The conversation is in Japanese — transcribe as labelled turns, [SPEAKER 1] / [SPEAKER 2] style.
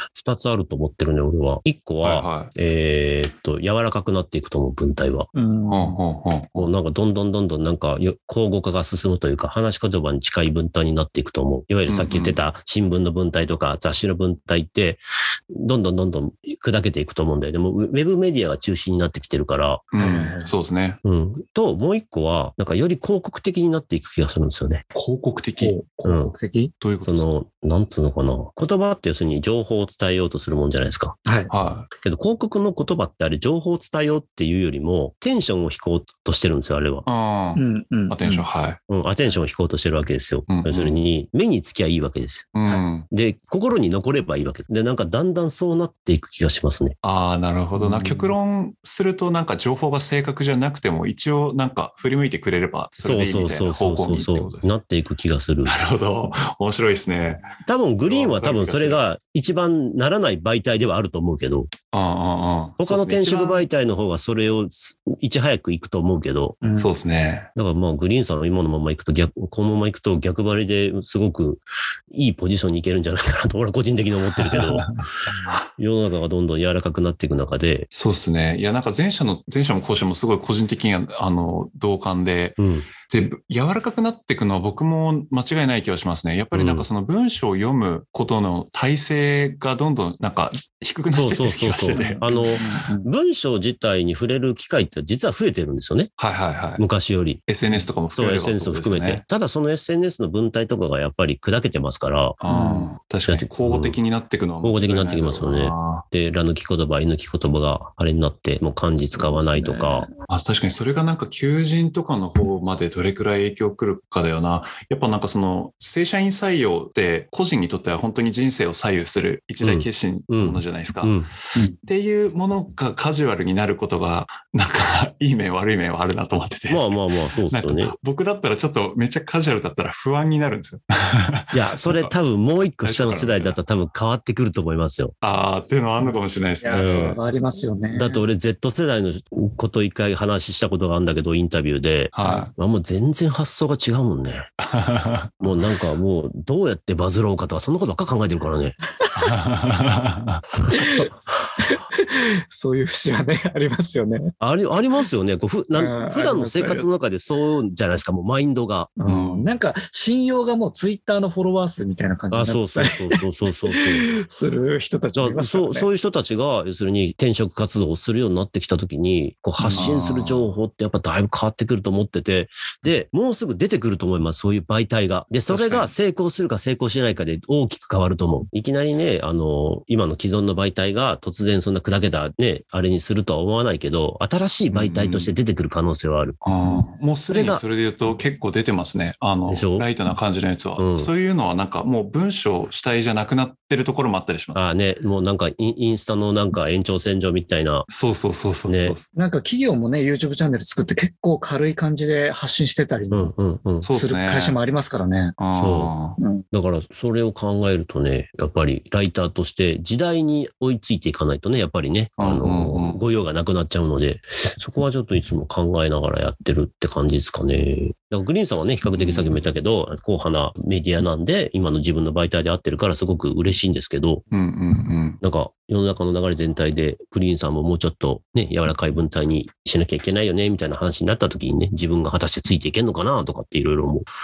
[SPEAKER 1] 二つあると思ってるね、俺は。一個は、
[SPEAKER 2] は
[SPEAKER 1] えーっと、柔らかくなっていくと思う、文体は。
[SPEAKER 3] う
[SPEAKER 2] い
[SPEAKER 3] ん
[SPEAKER 2] はい。うんうんうん
[SPEAKER 1] もうなんかどんどんどんどんなんかよ口語化が進むというか話し言葉に近い文体になっていくと思う。いわゆるさっき言ってた新聞の文体とか雑誌の文体ってどんどんどんどん砕けていくと思うんだよね。もうウェブメディアが中心になってきてるから。
[SPEAKER 2] うんそうですね。
[SPEAKER 1] うん。と、もう一個はなんかより広告的になっていく気がするんですよね。
[SPEAKER 2] 広告
[SPEAKER 3] ほう
[SPEAKER 2] 的。
[SPEAKER 3] 広告的
[SPEAKER 2] どういうこと
[SPEAKER 1] そ
[SPEAKER 2] です
[SPEAKER 1] の、なんつうのかな。言葉って要するに情報を伝えようとするもんじゃないですか。
[SPEAKER 3] はい。
[SPEAKER 2] かは
[SPEAKER 1] けど広告の言葉ってあれ情報を伝えようっていうよりもテンションを引こうとしてるんですよ、あれは。
[SPEAKER 2] い。うん。
[SPEAKER 3] ん、うん
[SPEAKER 2] アテンション、はい。
[SPEAKER 1] うん、アテンションを引こうとしてるわけですよ。
[SPEAKER 2] うんうん
[SPEAKER 1] 要するに、目につきゃいいわけです
[SPEAKER 2] うん。
[SPEAKER 1] よ。で、心に残ればいいわけです。で、なんかだんだんそうなっていく気がしますね。
[SPEAKER 2] ああ、なるほどな。
[SPEAKER 3] うん
[SPEAKER 2] 極論すると、なんか情報が正確じゃなくても、一応なんか振り向いてくれれば、それ
[SPEAKER 1] そ
[SPEAKER 2] で
[SPEAKER 1] う
[SPEAKER 2] いい
[SPEAKER 1] そう
[SPEAKER 2] みたい
[SPEAKER 1] そ
[SPEAKER 2] な
[SPEAKER 1] うそ
[SPEAKER 2] 方
[SPEAKER 1] う
[SPEAKER 2] 向に
[SPEAKER 1] そう
[SPEAKER 2] ってこと
[SPEAKER 1] そ
[SPEAKER 2] ですね
[SPEAKER 1] う。なっていく気がする。
[SPEAKER 2] なるほど。面白いですね。
[SPEAKER 1] 多分グリーンは多分それが一番ならない媒体ではあると思うけど、
[SPEAKER 2] うんうんうん。
[SPEAKER 1] 他の転職
[SPEAKER 2] 合
[SPEAKER 1] 媒体の方がそれをすいち早く行くと思うけど、
[SPEAKER 3] うん
[SPEAKER 2] そうですね。
[SPEAKER 1] だからまあグリーンさんの今のまま行くと逆、このまま行くと逆張りですごくいいポジションに行けるんじゃないかなと俺は個人的に思ってるけ ど、世の中がどんどん柔らかくなっていく中で、
[SPEAKER 2] そうですね。いや、なんか前者の、前者も後者もすごい個人的には、あの、同感で、
[SPEAKER 1] うん、
[SPEAKER 2] で、柔らかくなっていくのは僕も間違いない気がしますね。やっぱりなんかその文章を読むことの体制がどんどんなんか低くな
[SPEAKER 1] そ
[SPEAKER 2] っ
[SPEAKER 1] う
[SPEAKER 2] て
[SPEAKER 1] そ
[SPEAKER 2] いうって
[SPEAKER 1] そ
[SPEAKER 2] 気
[SPEAKER 1] う
[SPEAKER 2] がし
[SPEAKER 1] そ
[SPEAKER 2] て
[SPEAKER 1] う
[SPEAKER 2] て。。
[SPEAKER 1] あの、
[SPEAKER 3] うんうん
[SPEAKER 1] 文章自体に触れる機会って実は増えてるんですよね。
[SPEAKER 2] はいはいはい。
[SPEAKER 1] 昔より。
[SPEAKER 2] SNS とかも含
[SPEAKER 1] そう、
[SPEAKER 2] めれば
[SPEAKER 1] SNS を
[SPEAKER 2] ってこと
[SPEAKER 1] 含
[SPEAKER 2] です
[SPEAKER 1] め
[SPEAKER 2] ね
[SPEAKER 1] て。。ただその SNS の文体とかがやっぱり砕けてますから、
[SPEAKER 2] ああ、確かに。交互的になっていくのは間違いいだろう。
[SPEAKER 1] 交互的になってきますよね
[SPEAKER 2] あ
[SPEAKER 1] で、ら抜き言葉、居抜き言葉があれになって、もう漢字使わないとか、
[SPEAKER 2] あ確かにそれがなんか求人とかの方までどれくらい影響くるかだよな。やっぱなんかその正社員採用って個人にとっては本当に人生を左右する一大決心なものじゃないですか。
[SPEAKER 1] うん。
[SPEAKER 2] っていうものがカジュアルになることがなんか、いい面悪い面はあるなと思ってて。
[SPEAKER 1] まあまあまあ、そうで
[SPEAKER 2] なん
[SPEAKER 1] す
[SPEAKER 2] か
[SPEAKER 1] よね。
[SPEAKER 2] 僕だったらちょっとめっちゃカジュアルだったら不安になるんですよ。
[SPEAKER 1] いや、それ多分もう一個下の世代だったら多分変わってくると思いますよ。
[SPEAKER 2] ああ、っていうのはあるのかもしれないで
[SPEAKER 3] い
[SPEAKER 2] す
[SPEAKER 3] や、
[SPEAKER 2] ね。
[SPEAKER 3] それはありますよね。
[SPEAKER 1] だって俺 Z 世代の子と一回話したことがあるんだけど、インタビューで。
[SPEAKER 2] は
[SPEAKER 1] あもう全然発想が違うもんね。 もうなんかもうどうやってバズろうかとか、そんなことばっか考えてるからね。
[SPEAKER 2] い。
[SPEAKER 3] そういう節はね、ありますよね。
[SPEAKER 1] あり、ありますよね。こうふ
[SPEAKER 3] う
[SPEAKER 1] なんん普段の生活の中でそうじゃないですか、もうマインドが。
[SPEAKER 2] うん
[SPEAKER 3] うんなんか、信用がもうツイッターのフォロワー数みたいな感じに
[SPEAKER 1] あ、
[SPEAKER 3] なっ
[SPEAKER 1] そうそうそうそうそうそう。
[SPEAKER 3] する人たち
[SPEAKER 1] じゃ
[SPEAKER 3] もいま
[SPEAKER 1] あ、
[SPEAKER 3] すから
[SPEAKER 1] そう、
[SPEAKER 3] ね
[SPEAKER 1] そういう人たちが、要するに転職活動をするようになってきたときに、こう発信する情報ってやっぱだいぶ変わってくると思ってて、で、もうすぐ出てくると思います、そういう媒体が。で、それ
[SPEAKER 2] 確か
[SPEAKER 1] が成功するか成功しないかで大きく変わると思う。いきなりね、あの、今の既存の媒体が突然そんな砕けたね、あれにするとは思わないけど、新しい媒体として出てくる可能性はある。
[SPEAKER 2] うんもうすで
[SPEAKER 1] そ
[SPEAKER 2] に
[SPEAKER 1] れが
[SPEAKER 2] それで言うと結構出てますね。あの
[SPEAKER 1] でしょ、
[SPEAKER 2] ライトな感じのやつは、
[SPEAKER 1] うん
[SPEAKER 2] そういうのはなんかもう文章主体じゃなくなってるところもあったりします。
[SPEAKER 1] ああね、もうなんかインインスタのなんか延長線上みたいな、
[SPEAKER 2] そうそうそうそうそう。
[SPEAKER 1] ね
[SPEAKER 3] なんか企業もね、YouTube チャンネル作って結構軽い感じで発信してたり
[SPEAKER 1] うんうんうん。
[SPEAKER 2] そうですす
[SPEAKER 3] る
[SPEAKER 2] ね。
[SPEAKER 3] 会社もありますからね。
[SPEAKER 2] うん
[SPEAKER 1] そだから、それを考えるとね、やっぱりライターとして時代に追いついていかないとね、やっぱりね、あ
[SPEAKER 2] うんうんう
[SPEAKER 1] の
[SPEAKER 2] ん、
[SPEAKER 1] 御用がなくなっちゃうので、そこはちょっといつも考えながらやってるって感じですかね。だからグリーンさんはね、比較的さっきも言ったけど、硬派なメディアなんで、今の自分の媒体で合ってるからすごく嬉しいんですけど、
[SPEAKER 2] うんうん
[SPEAKER 1] なんか世の中の流れ全体で、グリーンさんももうちょっとね、柔らかい文体にしなきゃいけないよね、みたいな話になった時にね、自分が果たしてついていけんのかな、とかっていろいろ思う。